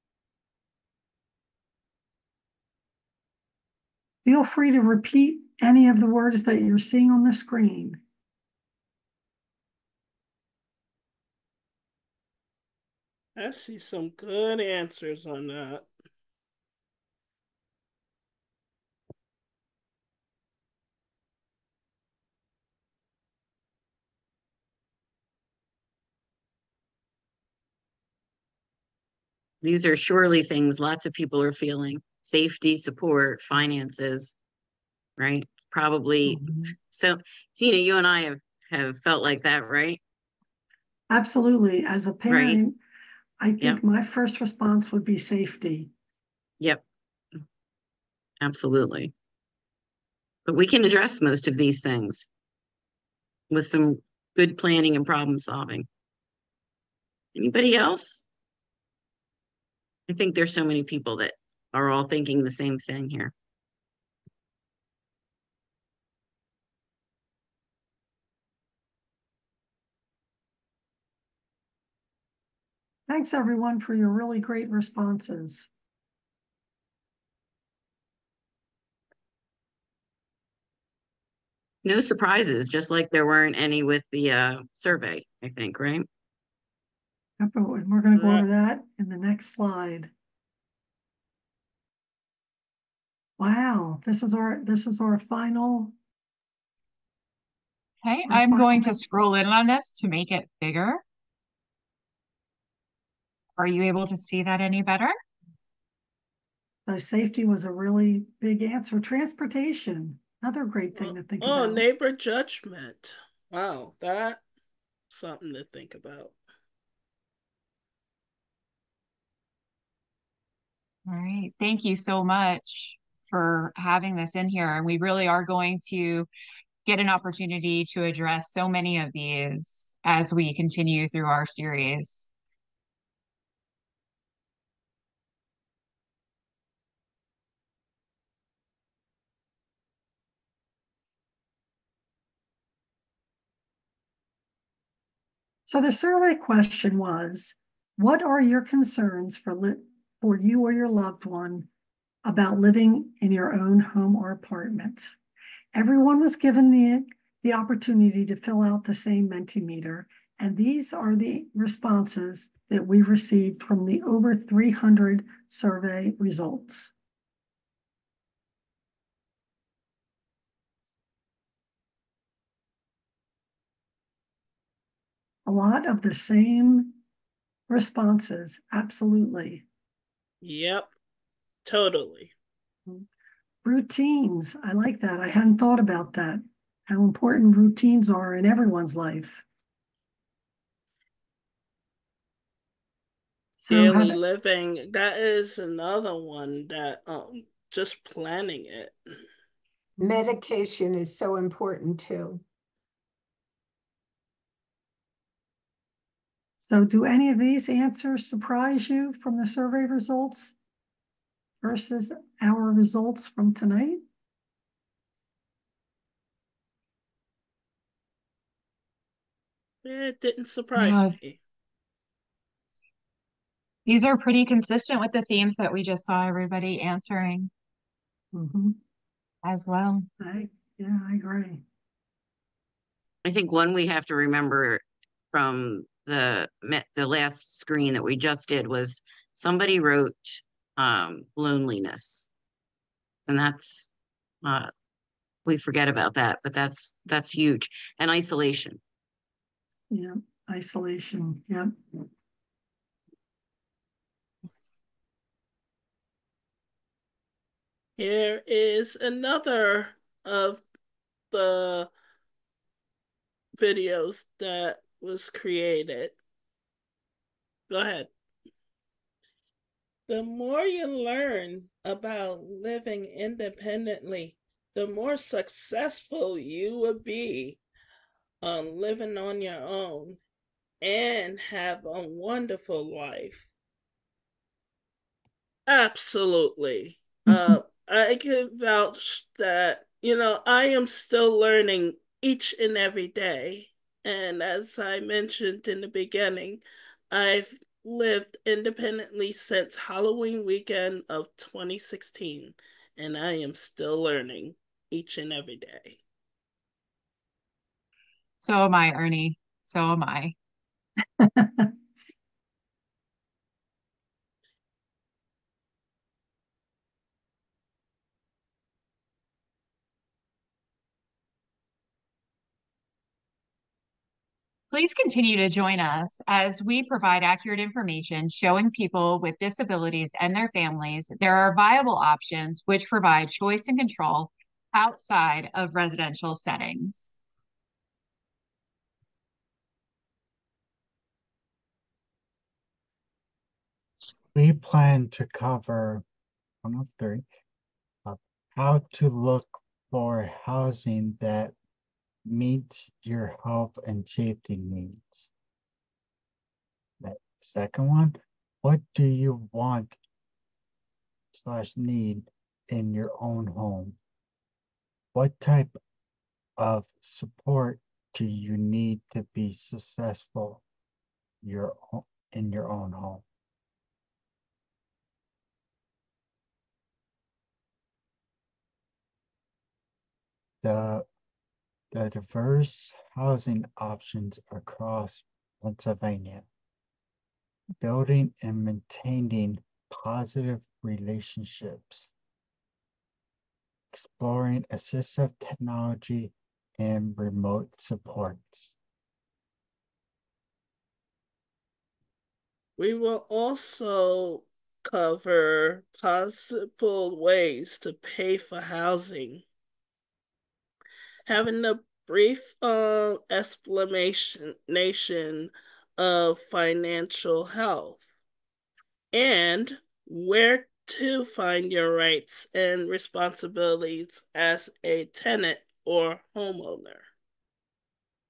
Feel free to repeat any of the words that you're seeing on the screen. I see some good answers on that. These are surely things lots of people are feeling safety, support, finances, right? Probably. Mm-hmm. So, Tina, you and I have, have felt like that, right? Absolutely. As a parent, right? I think yep. my first response would be safety. Yep. Absolutely. But we can address most of these things with some good planning and problem solving. Anybody else? I think there's so many people that are all thinking the same thing here. Thanks everyone for your really great responses. No surprises, just like there weren't any with the uh, survey, I think, right? Yep, and we're going to go over that in the next slide. Wow, this is our, this is our final, Okay, Our I'm going to scroll in on this to make it bigger. Are you able to see that any better? so safety was a really big answer. Transportation, another great thing to think Oh, about. Oh, neighbor judgment. Wow, that something to think about. All right, thank you so much for having this in here. And we really are going to get an opportunity to address so many of these as we continue through our series. So the survey question was, what are your concerns for for you or your loved one about living in your own home or apartment? Everyone was given the, the opportunity to fill out the same Mentimeter, and these are the responses that we received from the over 300 survey results. A lot of the same responses, absolutely. Yep, totally. Routines, I like that. I hadn't thought about that. How important routines are in everyone's life. So Daily have- living, that is another one that um just planning it. Medication is so important too. so do any of these answers surprise you from the survey results versus our results from tonight? It didn't surprise Yeah. me. These are pretty consistent with the themes that we just saw everybody answering Mhm. as well. I, yeah, I agree. I think one we have to remember from the me- the last screen that we just did was somebody wrote um loneliness. And that's uh we forget about that, but that's that's huge. And isolation. Yeah, isolation, yeah. Here is another of the videos that was created. Go ahead. The more you learn about living independently, the more successful you will be on living on your own and have a wonderful life. Absolutely. Uh, I can vouch that, you know, I am still learning each and every day. And as I mentioned in the beginning, I've lived independently since Halloween weekend of 2016, and I am still learning each and every day. So am I, Ernie. So am I. Please continue to join us as we provide accurate information showing people with disabilities and their families there are viable options which provide choice and control outside of residential settings. We plan to cover one of three. uh, How to look for housing that meets your health and safety needs. The second one, what do you want slash need in your own home? What type of support do you need to be successful your in your own home. The, the diverse housing options across Pennsylvania. Building and maintaining positive relationships. Exploring assistive technology and remote supports. We will also cover possible ways to pay for housing. Having a brief uh, explanation of financial health and where to find your rights and responsibilities as a tenant or homeowner.